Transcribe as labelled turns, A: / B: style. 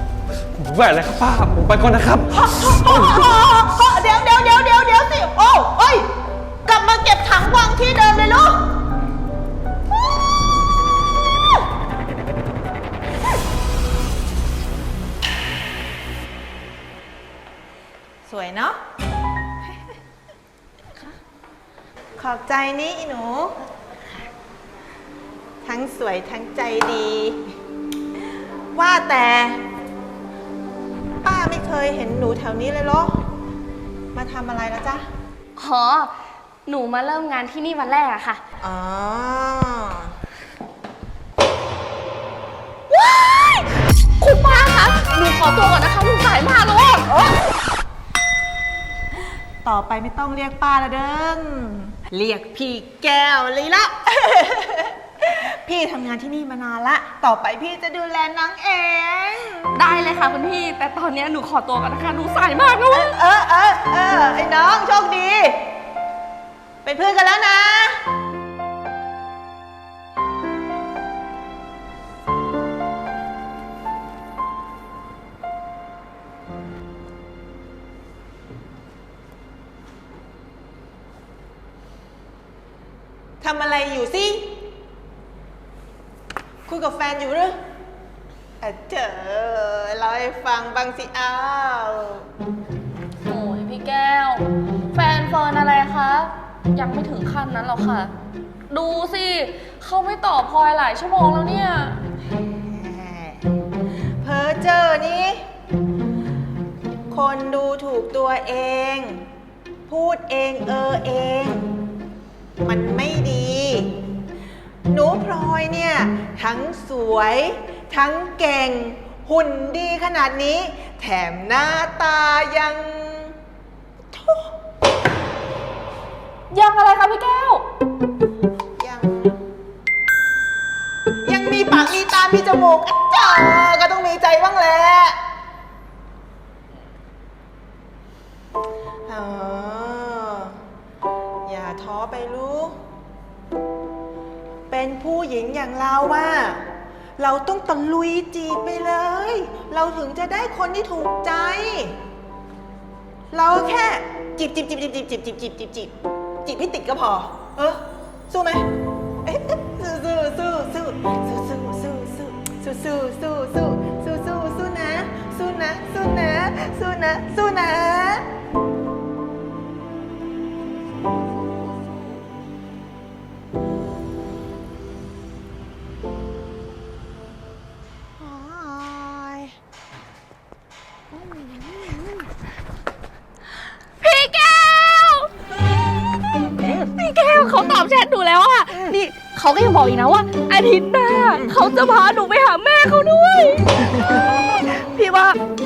A: แหวนเลยครับป้าผมไปก่อนนะครับ
B: เดี๋ยวเดี๋ยวเดี๋ยวเดี๋ยวเดี๋ยวสิ โอ้เอ้ย กลับมาเก็บถังวางที่เดิมเลยลูก สวยเนาะ ขอบใจนี่อีหนู ทั้งสวยทั้งใจดี ว่าแต่ ป้าไม่เคยเห็นหนูแถวนี้เลยเหรอ มาทำอะไรแล้วจ๊ะ
C: อ๋อ หนูมาเริ่มงานที่นี่วันแรกอะค่ะ
B: อ๋อ
C: คุณป้าคะหนูขอตัวก่อนนะคะหนูสายมากแล้วอะ
B: ต่อไปไม่ต้องเรียกป้าละเด้งเรียกพี่แก้วเลยละ พี่ทำงานที่นี่มานานละ ต่อไปพี่จะดูแลน้องเอง
C: ได้เลยค่ะคุณพี่ แต่ตอนนี้หนูขอตัวกันนะคะ หนูสายมากแล้วอะ
B: เออเออเออไอ้น้องโชคดี เป็นเพื่อนกันแล้วนะ คุยกับแฟนอยู่หรืออะเจอเล่าให้ฟังบ้างสิอ้าว
C: โอ้ยพี่แก้ว แฟนเฟิร์นอะไรคะ ยังไม่ถึงขั้นนั้นหรอกค่ะ ดูสิเขาไม่ตอบพลอยหลายชั่วโมงแล้วเนี่ย
B: เพอเจอนี่คนดูถูกตัวเอง พูดเองเออเอง มันไม่ดี หนูพลอยเนี่ย ทั้งสวย ทั้งเก่ง หุ่นดีขนาดนี้ แถมหน้าตายังโถ่
C: ยังอะไรคะพี่แก้ว
B: ยัง ยังมีปากมีตามีจมูกอะเจอก็ต้องมีใจบ้างแหละ หญิงอย่างเราว่าเราต้องตะลุยจีบไปเลย เราถึงจะได้คนที่ถูกใจ เราแค่จีบจีบจีบจีบจีบจีบจีบจีบจีบจีบจีบให้ติดก็พอ เออสู้ไหมสู้สู้สู้สู้สู้สู้สู้สู้สู้สู้สู้สู้สู้สู้สู้นะ สู้นะ สู้นะ สู้นะ สู้นะ
C: แชทหนูแล้วอะนี่เขาก็ยังบอกอีกนะว่า อาทิตย์หน้าเขาจะพาหนูไปหาแม่เขาด้วย พี่ว่า